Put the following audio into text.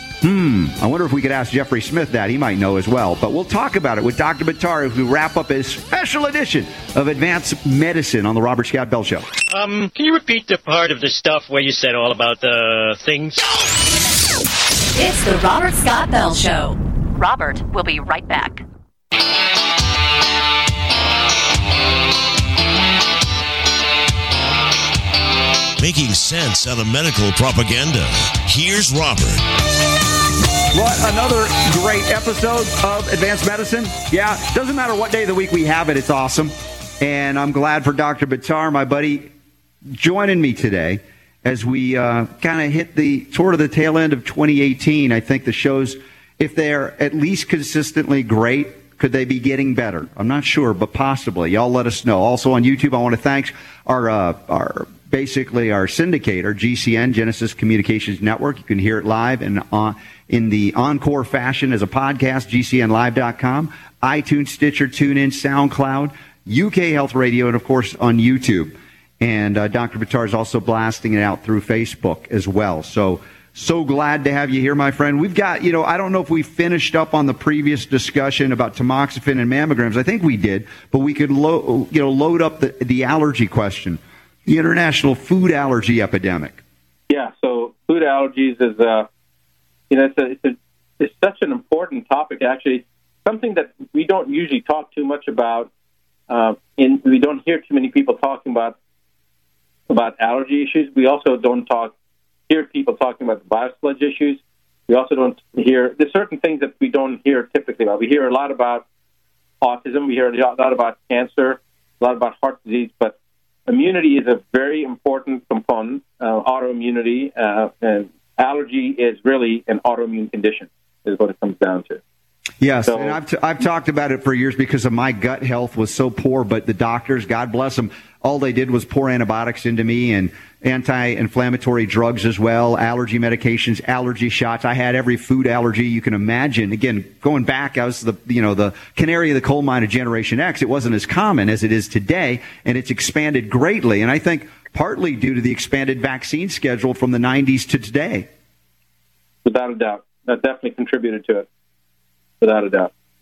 Hmm, I wonder if we could ask Jeffrey Smith that. He might know as well. But we'll talk about it with Dr. Buttar as we wrap up his special edition of Advanced Medicine on the Robert Scott Bell Show. Um, can you repeat the part of the stuff where you said all about the things? It's the Robert Scott Bell Show. Robert will be right back. Making sense out of medical propaganda. Here's Robert. What another great episode of Advanced Medicine. Yeah, doesn't matter what day of the week we have it, it's awesome. And I'm glad for Dr. Buttar, my buddy, joining me today as we uh, kind of hit the toward the tail end of 2018. I think the shows, if they're at least consistently great, could they be getting better? I'm not sure, but possibly. Y'all let us know. Also on YouTube, I want to thank our uh, our basically our syndicator, GCN, Genesis Communications Network. You can hear it live and on, in the encore fashion as a podcast, gcnlive.com, iTunes, Stitcher, TuneIn, SoundCloud, UK Health Radio, and of course on YouTube. And uh, Dr. Buttar is also blasting it out through Facebook as well. So, so glad to have you here, my friend. We've got, you know, I don't know if we finished up on the previous discussion about tamoxifen and mammograms. I think we did, but we could, lo- you know, load up the, the allergy question the international food allergy epidemic. Yeah, so food allergies is, uh, you know, it's, a, it's, a, it's such an important topic, actually, something that we don't usually talk too much about. Uh, in, we don't hear too many people talking about about allergy issues. We also don't talk hear people talking about the biosludge issues. We also don't hear there's certain things that we don't hear typically about. We hear a lot about autism. We hear a lot about cancer, a lot about heart disease, but immunity is a very important component. Uh, autoimmunity uh, and allergy is really an autoimmune condition, is what it comes down to. Yes, so, and I've, t- I've talked about it for years because of my gut health was so poor, but the doctors, God bless them, all they did was pour antibiotics into me and anti-inflammatory drugs as well, allergy medications, allergy shots. I had every food allergy you can imagine. Again, going back, I was the, you know, the canary of the coal mine of Generation X. It wasn't as common as it is today, and it's expanded greatly. And I think partly due to the expanded vaccine schedule from the 90s to today. Without a doubt. That definitely contributed to it. Without a doubt.